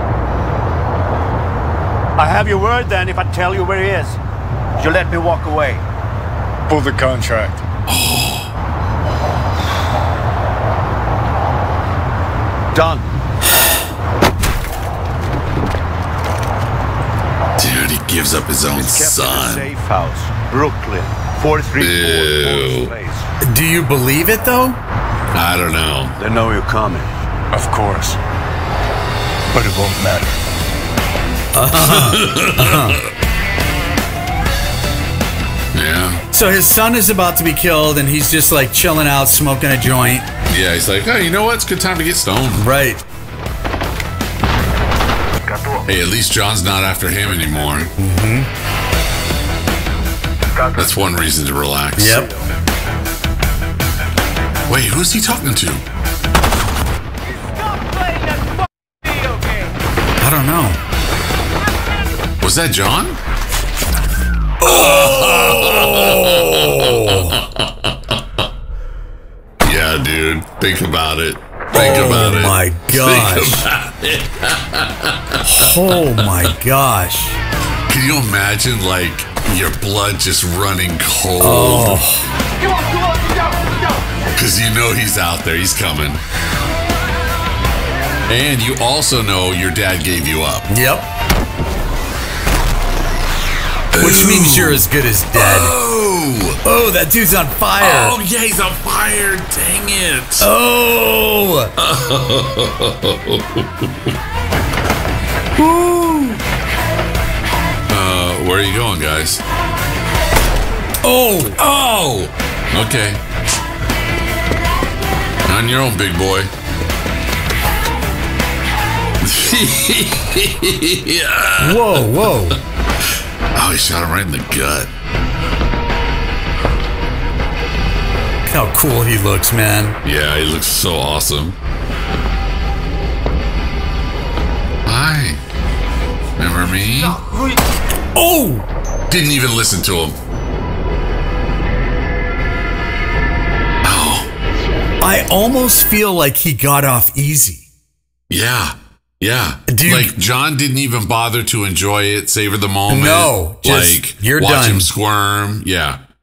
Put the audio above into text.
I have your word then if I tell you where he is. You let me walk away. Pull the contract. Done. Dude, he gives up his own Kept in a son. safe house, Brooklyn, 434 Ew. Do you believe it though? I don't know. They know you're coming. Of course. But it won't matter. Uh huh. Yeah. So his son is about to be killed, and he's just like chilling out, smoking a joint. Yeah, he's like, oh, you know what? It's a good time to get stoned. Right. Hey, at least John's not after him anymore. Mm-hmm. That's one reason to relax. Yep. Wait, who's he talking to? I don't know. Was that John? Oh! yeah, dude. Think about it. Think Oh about it. my gosh. Think about it. Oh my gosh. Can you imagine, like, your blood just running cold? Oh. Because you know he's out there. He's coming. And you also know your dad gave you up. Yep. Which means you're as good as dead. Oh. Oh! That dude's on fire. Oh, yeah, he's on fire. Dang it. Oh! uh, where are you going, guys? Oh! Oh! Okay. On your own, big boy. yeah. Whoa, whoa. Oh, he shot him right in the gut. Cool he looks, man. Yeah, he looks so awesome. Hi. Remember me? Oh! Didn't even listen to him. Oh. I almost feel like he got off easy. Yeah. Yeah. Dude. Like John didn't even bother to enjoy it, savor the moment. No, just, like you're watch done. him squirm. Yeah.